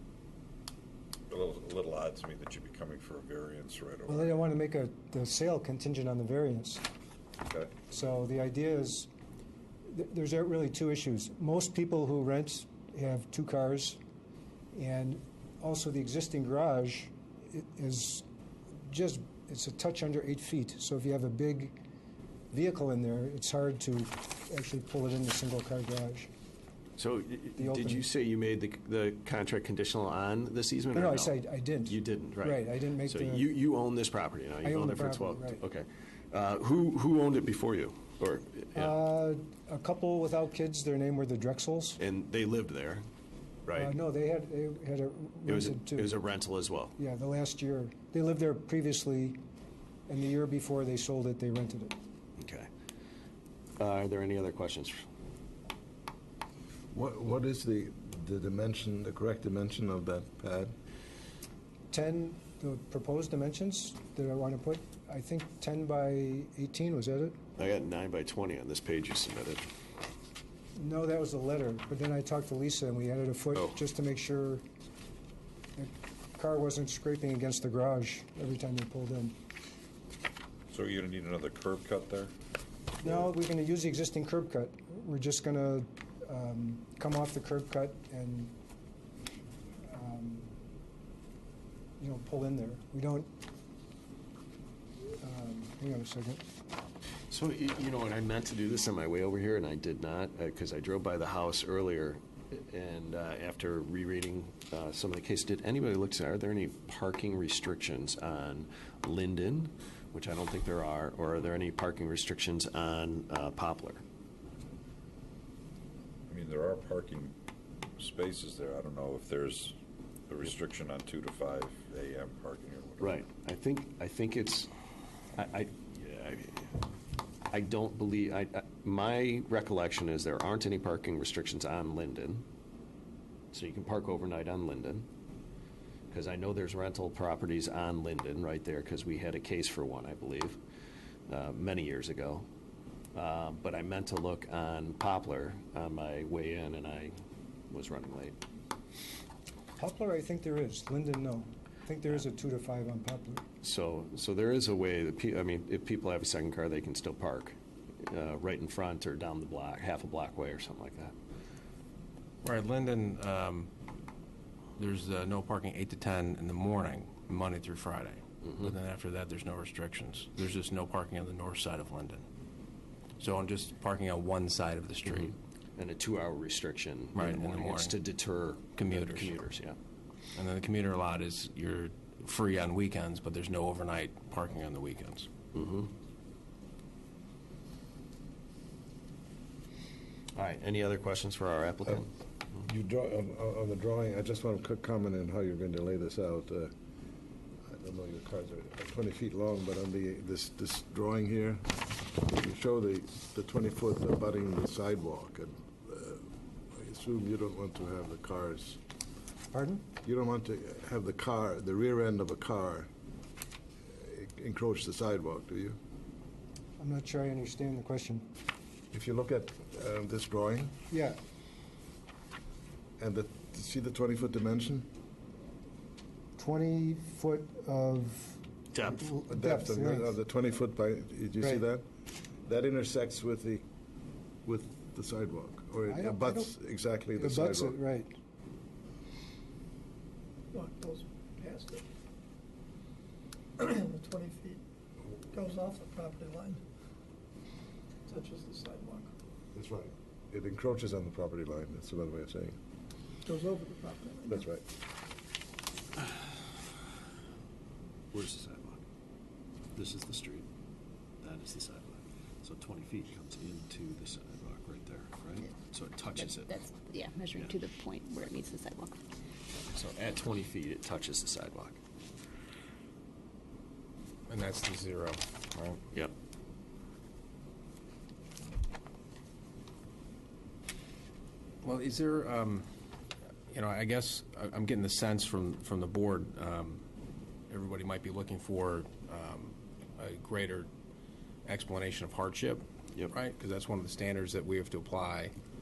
a little, a little odd to me that you'd be coming for a variance right Well, they away. don't want to make a, the sale contingent on the variance. Okay. So the idea is, th- there's really two issues. Most people who rent have two cars, and also the existing garage i- is just, it's a touch under eight feet. So if you have a big vehicle in there, it's hard to actually pull it in the single-car garage. So y- y- did opening. you say you made the, the contract conditional on this easement? No, or no, I said I didn't. You didn't, right. Right, I didn't make So the- you, you own this property now? I You've own owned the it for 12 property, Okay. Uh, Who, who owned it before you? Or, yeah, Uh, A couple without kids, their name were the Drexels. and they lived there, Uh, right? No, they had, they had a It was, rented too. it was a rental as well? Yeah, the last year. They lived there previously, and the year before they sold it, they rented it. Okay. Uh, Are there any other questions? What, what is the, the dimension, the correct dimension of that pad? 10, the proposed dimensions that I want to put, I think 10 by 18, was that it? I got nine by 20 on this page you submitted. No, that was the letter, but then I talked to Lisa, and we added a foot Oh. just to make sure the car wasn't scraping against the garage every time they pulled in. So you're gonna need another curb cut there? No, we're going to use the existing curb cut. We're just going to come off the curb cut and, um, you know, pull in there. We don't, um, hang on a second. So, y- you know what, I meant to do this on my way over here, and I did not, because I drove by the house earlier, and uh, after rereading uh, some of the case, did anybody look, to- are there any parking restrictions on Linden, which I don't think there are, or are there any parking restrictions on uh, Poplar? I mean, there are parking spaces there. I don't know if there's a restriction on two to five AM parking or whatever. Right. I think, I think it's, I, I, yeah, I- I don't believe, I, I- my recollection is there aren't any parking restrictions on Linden. So you can park overnight on Linden. Because I know there's rental properties on Linden right there, because we had a case for one, I believe, uh, many years ago. Uh, But I meant to look on Poplar on my way in, and I was running late. Poplar, I think there is. Linden, no. I think there is a two to five on Poplar. So, so there is a way that, pe- I mean, if people have a second car, they can still park uh, right in front or down the block, half a block way or something like that. Right, Linden, um, there's uh, no parking 8 to 10 in the morning, Monday through Friday. But then after that, there's no restrictions. There's just no parking on the north side of Linden. So I'm just parking on one side of the street. And a two-hour restriction Right, in the morning. It's morning. to deter Commuters. Commuters, yeah. And then the commuter lot is, you're free on weekends, but there's no overnight parking on the weekends. All right, any other questions for our applicant? You draw, on, on- on the drawing, I just want a quick comment on how you're going to lay this out. Uh, I don't know, your cards are 20 feet long, but on the, this, this drawing here, you show the, the 20-foot abutting the sidewalk, and uh, I assume you don't want to have the cars, Pardon? you don't want to have the car, the rear end of a car uh, encroach the sidewalk, do you? I'm not sure I understand the question. If you look at uh, this drawing, Yeah, and the, see the 20-foot dimension? 20 foot of... Depth. l- The Depth, Depth of right. the- of the 20-foot by, did you see Right. that? That intersects with the, with the sidewalk, I or it don't- I abuts exactly the It butts it, sidewalk. right. No, it goes past it. The twenty feet goes off the property line, touches the sidewalk, That's right. It encroaches on the property line, that's another way of saying it. goes over the property line. That's right. Where's the sidewalk? This is the street. That is the sidewalk. So 20 feet comes into the sidewalk right there, right? So it touches it. That's, yeah, measuring to the point where it meets the sidewalk. So at 20 feet, it touches the sidewalk. And that's the zero. Right. Yep. Well, is there, um, you know, I guess I- I'm getting the sense from, from the board, um, everybody might be looking for um, a greater explanation of hardship. Yep. Right? Because that's one of the standards that we have to apply,